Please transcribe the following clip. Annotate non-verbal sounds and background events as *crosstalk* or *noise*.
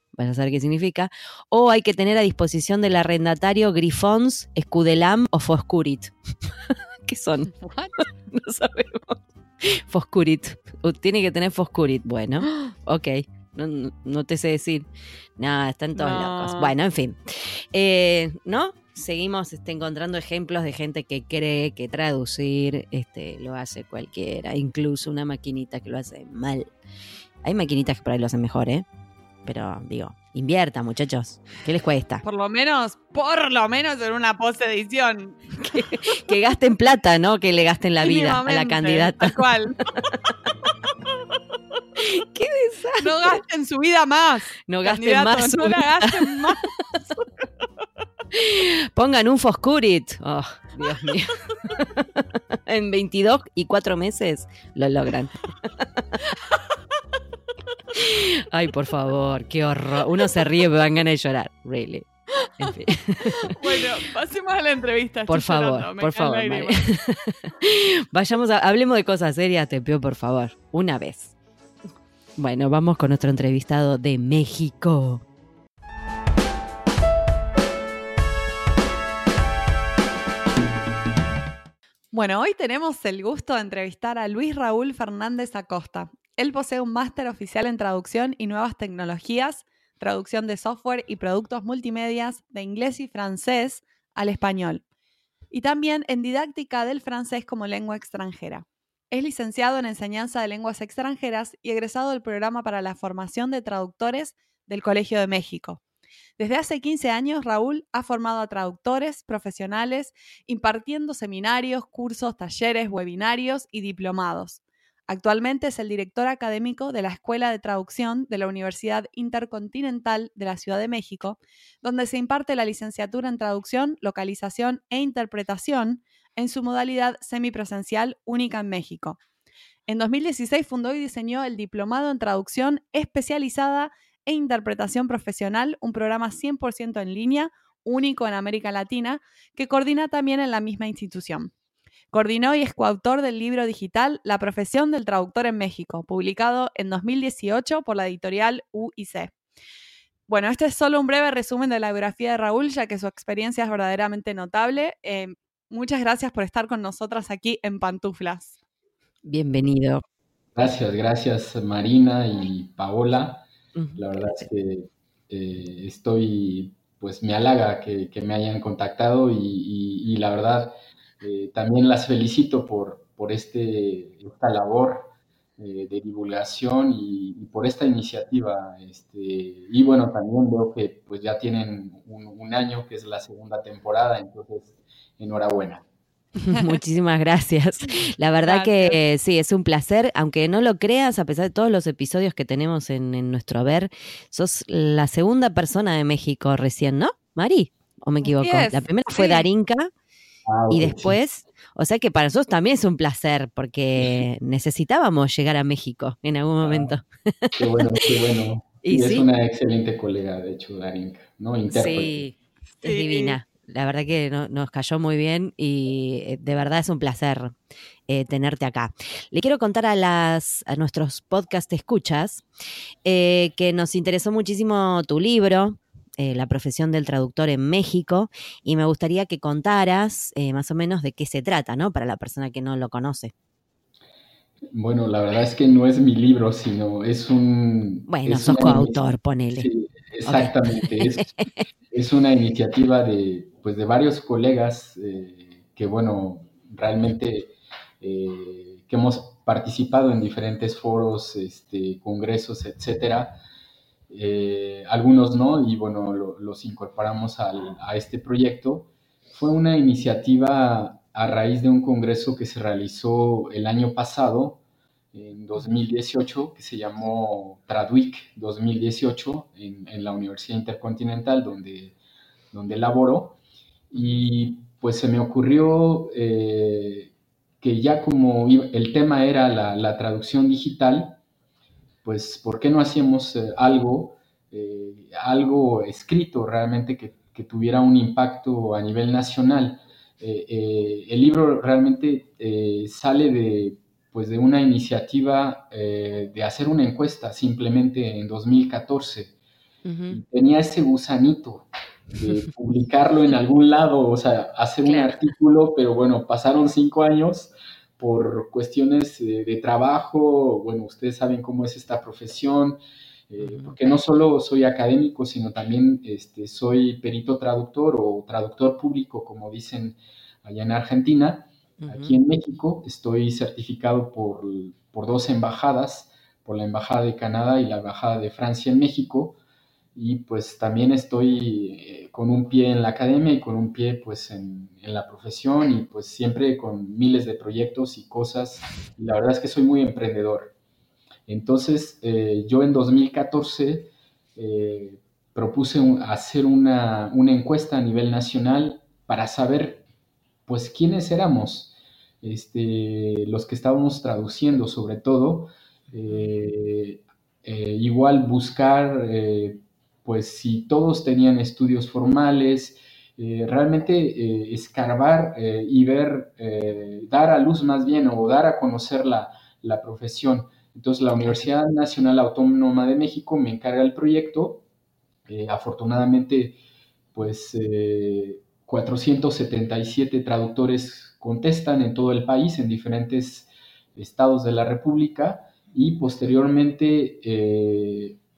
vas a saber qué significa, o hay que tener a disposición del arrendatario grifons, escudelam o foscurit. *laughs* ¿Qué son? *laughs* *laughs* no sabemos. Foscurit. Tiene que tener foscurit. Bueno, *gasps* ok. No, te sé decir. Nada, están todos locos. Bueno, en fin. Eh, ¿No? Seguimos este, encontrando ejemplos de gente que cree que traducir este, lo hace cualquiera, incluso una maquinita que lo hace mal. Hay maquinitas que por ahí lo hacen mejor, ¿eh? Pero digo, invierta, muchachos. ¿Qué les cuesta? Por lo menos, por lo menos en una post edición. *laughs* que, gasten plata, ¿no? Que le gasten la vida a la candidata. Tal cual. *laughs* ¡Qué desastre! No gasten su vida más. No gasten más. no la gasten más. *laughs* *laughs* Pongan un Foscurit. Oh, Dios mío. *laughs* en 22 y 4 meses lo logran. *laughs* Ay, por favor, qué horror. Uno se ríe, me dan ganas de llorar. Really. Bueno, pasemos a la entrevista. Por favor, por favor. Vayamos a, hablemos de cosas serias, te pido por favor, una vez. Bueno, vamos con nuestro entrevistado de México. Bueno, hoy tenemos el gusto de entrevistar a Luis Raúl Fernández Acosta. Él posee un máster oficial en traducción y nuevas tecnologías, traducción de software y productos multimedias de inglés y francés al español, y también en didáctica del francés como lengua extranjera. Es licenciado en enseñanza de lenguas extranjeras y egresado del programa para la formación de traductores del Colegio de México. Desde hace 15 años, Raúl ha formado a traductores profesionales impartiendo seminarios, cursos, talleres, webinarios y diplomados. Actualmente es el director académico de la Escuela de Traducción de la Universidad Intercontinental de la Ciudad de México, donde se imparte la licenciatura en traducción, localización e interpretación en su modalidad semipresencial única en México. En 2016 fundó y diseñó el Diplomado en Traducción especializada e Interpretación Profesional, un programa 100% en línea, único en América Latina, que coordina también en la misma institución. Coordinó y es coautor del libro digital La profesión del traductor en México, publicado en 2018 por la editorial UIC. Bueno, este es solo un breve resumen de la biografía de Raúl, ya que su experiencia es verdaderamente notable. Eh, muchas gracias por estar con nosotras aquí en Pantuflas. Bienvenido. Gracias, gracias Marina y Paola. La verdad es que eh, estoy, pues me halaga que, me hayan contactado y, la verdad eh, también las felicito por, por este, esta labor eh, de divulgación y, por esta iniciativa. Este, y bueno, también veo que pues ya tienen un año, que es la segunda temporada, entonces enhorabuena. *laughs* Muchísimas gracias. La verdad que sí, es un placer, aunque no lo creas, a pesar de todos los episodios que tenemos en, nuestro haber, sos la segunda persona de México recién, ¿no, Mari? ¿O me equivoco? La primera fue Darinka ah, y después, o sea que para nosotros también es un placer porque *laughs* necesitábamos llegar a México en algún ah, momento. qué bueno, qué *laughs* bueno. Y, es una excelente colega, de hecho, Darinka, ¿no? Sí, es divina la verdad que nos cayó muy bien y eh, de verdad es un placer eh, tenerte acá. Le quiero contar a, las, a nuestros podcast escuchas eh, que nos interesó muchísimo tu libro, La profesión del traductor en México, y me gustaría que contaras más o menos de qué se trata, ¿no? Para la persona que no lo conoce. Bueno, la verdad es que no es mi libro, sino es un... Bueno, sos coautor, ponele. Sí, exactamente. Es, *laughs* es, una iniciativa de, pues de varios colegas eh, que, bueno, realmente que hemos participado en diferentes foros, este, congresos, etcétera. algunos no, y bueno, los incorporamos a este proyecto. Fue una iniciativa a raíz de un congreso que se realizó el año pasado, en 2018, que se llamó Tradwic 2018, en, la Universidad Intercontinental, donde, donde laboro. Y pues se me ocurrió eh, que ya como el tema era la, traducción digital, pues ¿por qué no hacíamos eh, algo, eh, algo escrito realmente que, que, tuviera un impacto a nivel nacional? el libro realmente sale de pues de una iniciativa de hacer una encuesta simplemente en 2014. Tenía ese gusanito de publicarlo en algún lado, o sea, hacer un artículo, pero bueno, pasaron cinco años por cuestiones de, trabajo, bueno, ustedes saben cómo es esta profesión, eh, porque no solo soy académico, sino también este, soy perito traductor o traductor público, como dicen allá en Argentina. Aquí en México estoy certificado por, dos embajadas, por la Embajada de Canadá y la Embajada de Francia en México. Y pues también estoy eh, con un pie en la academia y con un pie pues en, la profesión y pues siempre con miles de proyectos y cosas. La verdad es que soy muy emprendedor. Entonces eh, yo en 2014 eh, propuse hacer una, una encuesta a nivel nacional para saber pues quiénes éramos este, los que estábamos traduciendo sobre todo, eh, eh, igual buscar, eh, pues si todos tenían estudios formales, realmente escarbar y ver, dar a luz más bien o dar a conocer la, la profesión. Entonces la Universidad Nacional Autónoma de México me encarga el proyecto. afortunadamente, pues 477 traductores contestan en todo el país, en diferentes estados de la República, y posteriormente, eh,